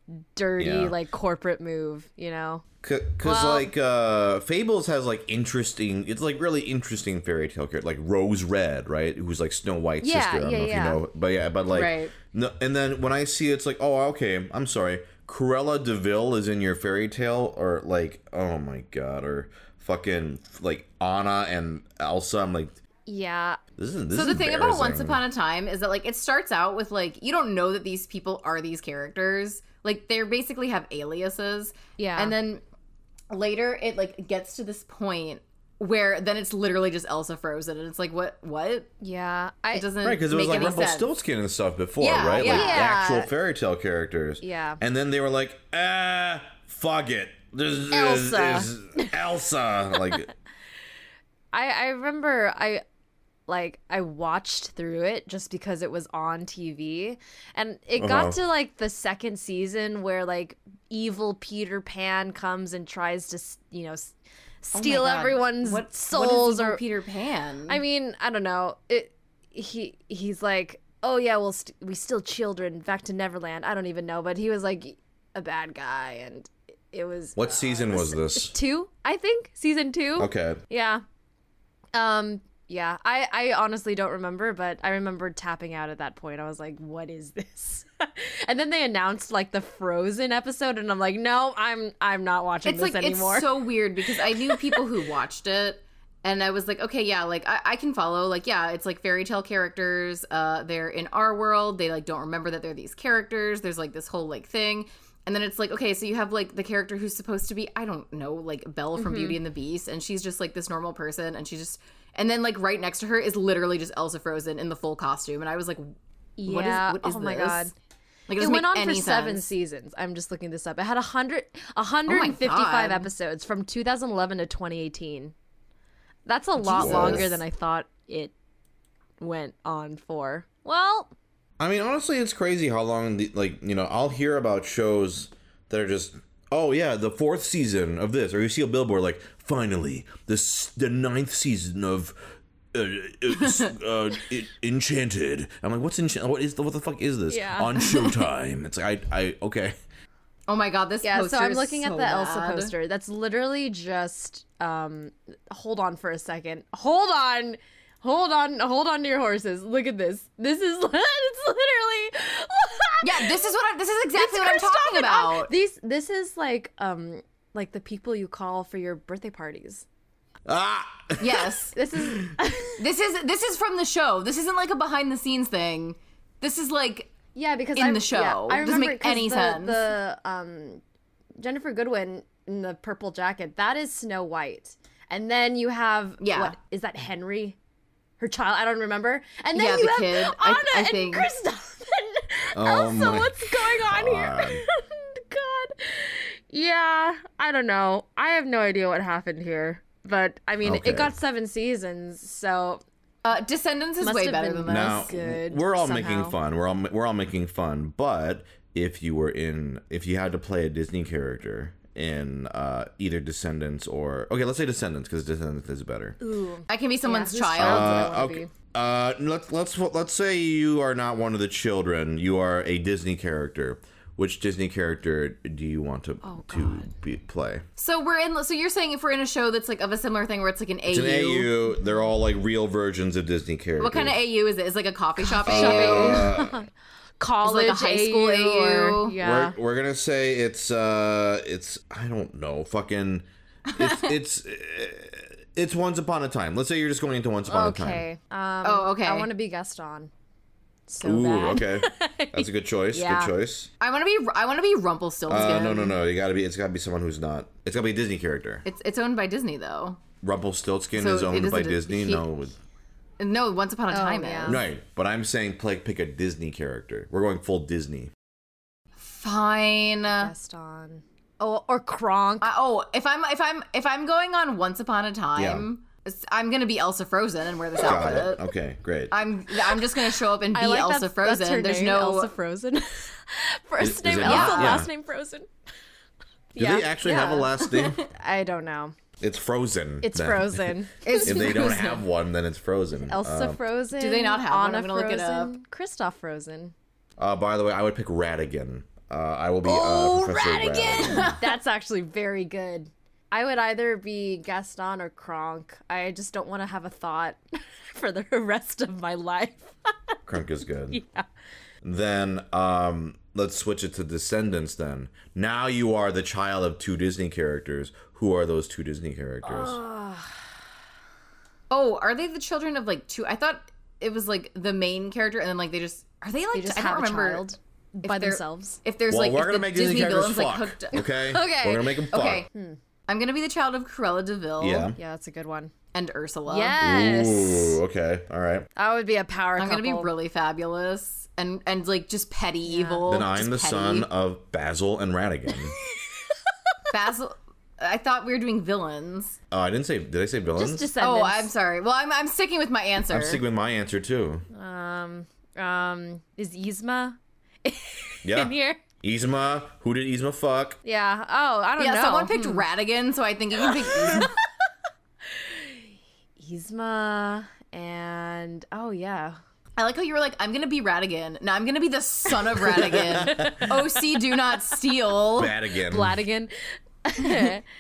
dirty Yeah. like corporate move. You know, Because like uh, Fables has like interesting, it's like really interesting fairy tale character, like Rose Red, right? Who's like Snow White's Yeah, sister. I don't yeah, know yeah. if you know, but yeah, but like, Right. no, and then when I see it's like, oh, okay, I'm sorry, Corella Deville is in your fairy tale, or like, oh my god, or fucking like Anna and Elsa. I'm like, yeah, this is this So is the thing about Once embarrassing. Upon a Time is that like it starts out with like you don't know that these people are these characters. Like they basically have aliases. Yeah. And then later it like gets to this point where then it's literally just Elsa frozen, and it's like, what? What? Yeah, I It doesn't Right, because it was make like any sense. Rumpelstiltskin and stuff before, Yeah, right? Like yeah. actual Yeah. fairy tale characters. Yeah. And then they were like, ah, fuck it. This is- Elsa. is Elsa. Like, I, I remember I like I watched through it just because it was on TV and it Uh-huh. got to like the second season where like evil Peter Pan comes and tries to s- you know s- Oh my steal God. everyone's What- what is souls evil or Peter Pan. I mean, I don't know. It he he's like, "Oh yeah, well st- we steal children back to Neverland." I don't even know, but he was like a bad guy and it was what season was this? 2, I think, season 2. Okay. Yeah. Um yeah, I I honestly don't remember, but I remember tapping out at that point. I was like, "What is this?" and then they announced like the Frozen episode and I'm like, "No, I'm I'm not watching it's this like anymore." it's so weird because I knew people who watched it, and I was like, okay, yeah, like I, I can follow, like yeah, it's like fairy tale characters. Uh, they're in our world. They like don't remember that they're these characters. There's like this whole like thing. And then it's like, okay, so you have like the character who's supposed to be, I don't know, like Belle Mm-hmm. from Beauty and the Beast, and she's just like this normal person, and she just, and then like right next to her is literally just Elsa Frozen in the full costume, and I was like, what is, Yeah. what is Oh my this? God. Like, It doesn't went make on for any seven sense. seasons. I'm just looking this up. It had 100, 155 God. episodes from 2011 to 2018. That's a lot Jesus. longer than I thought it went on for. Well, I mean, honestly, it's crazy how long, the, like, you know, I'll hear about shows that are just, oh, yeah, the fourth season of this, or you see a billboard like, finally, this, the ninth season of. Uh, it's, uh, it, enchanted. I'm like, what's enchanted? What is the what the fuck is this? Yeah. On Showtime. It's like I I okay. Oh my god, this yeah, poster so I'm is looking at so the Elsa bad. poster. That's literally just um hold on for a second. Hold on. Hold on, hold on to your horses. Look at this. This is it's literally Yeah, this is what I, this is exactly what I'm talking Kristoffer- oh, about. These this is like um like the people you call for your birthday parties. Ah, Yes, This is this is this is from the show. This isn't like a behind the scenes thing. This is like yeah because In I'm- the show. yeah, I Doesn't remember make 'cause any the, sense. The um Jennifer Goodwin in the purple jacket that is Snow White, and then you have Yeah. what is that Henry? Her child, I don't remember. And then Yeah, you the have kid. Anna I- I and think- Kristoff and Oh Elsa. my What's going on here? God, yeah, I don't know. I have no idea what happened here, but I mean, Okay. it got seven seasons, so uh, Descendants is Must way have better been- than this. now good we're all somehow. making fun we're all we're all making fun but if you were in if you had to play a disney character in uh, either descendants or okay let's say descendants because descendants is better I can be someone's who's child. child? I uh, wanna okay uh, let's let's let's say you are not one of the children you are a disney character which disney character do you want to to be, play So we're in. So you're saying if we're in a show that's like of a similar thing where it's like an AU. it's an au they're all like real versions of disney characters What kind of AU is it? Is it like a coffee shop AU? uh, college, It's like a high school AU, or- or- yeah. We're, we're gonna say it's uh it's I don't know fucking it's it's uh, it's once upon a time. Let's say you're just going into once upon a time. Okay. Um, Oh, okay. I want to be Gaston. So Ooh, bad. okay, that's a good choice. Yeah. Good choice. I want to be. I want to be Rumpelstiltskin. Uh, no, no, no. You gotta be. It's gotta be someone who's not. It's gotta be a Disney character. It's it's owned by Disney though. Rumpelstiltskin So is it owned is by a Dis- Disney. he- no, with- No, Once Upon a Time Oh, yeah. is. right. But I'm saying play pick a Disney character. We're going full Disney. Fine. Gaston. Oh, or Kronk. I, oh, if I'm if I'm if I'm going on Once Upon a Time, s- I'm gonna be Elsa Frozen and wear this Got outfit. it. Okay, great. I'm I'm just gonna show up and be I like Elsa that's, Frozen. That's her There's name, no Elsa Frozen. First Is- is name it Elsa, not? last Yeah. name Frozen. Do they actually have a last name? I don't know. It's Frozen. It's then. Frozen. It's If they don't have one, then it's Frozen. Elsa Um, Frozen. do they not have one? Anna I'm gonna look it Frozen, Kristoff Frozen. Uh, by the way, I would pick Radigan. Uh, I will be. uh, Professor Radigan. That's actually very good. I would either be Gaston or Kronk. I just don't want to have a thought for the rest of my life. Crunk is good. Then um, let's switch it to Descendants. Then now you are the child of two Disney characters. Who are those two Disney characters? Oh, are they the children of like two? I thought it was like the main character, and then like they just are they like They just I don't have a remember child if by they're- themselves. If there's well, like we're if gonna the make Disney, Disney characters villains fuck. like hooked. okay. Okay. We're gonna make them fuck. Okay. Hmm. I'm gonna be the child of Cruella Deville Yeah. Yeah, that's a good one. and Ursula. Yes. Ooh, okay. All right. I would be a power I'm gonna be couple. really fabulous and and like just petty evil. Then I'm just the petty. son of Basil and Radigan. Basil. I thought we were doing villains. Oh, I didn't say. Did I say villains? Just Oh, descendants. I'm sorry. Well, I'm I'm sticking with my answer. I'm sticking with my answer too. um, is Yzma Yeah. in here? Yzma. Who did Yzma fuck? Yeah. Oh, I don't yeah, know. someone picked Radigan, so I think you can pick. Yzma. Yzma and oh yeah. I like how you were like, I'm gonna be Radigan. No, I'm gonna be the son of Radigan. OC, do not steal. Radigan. Bladigan.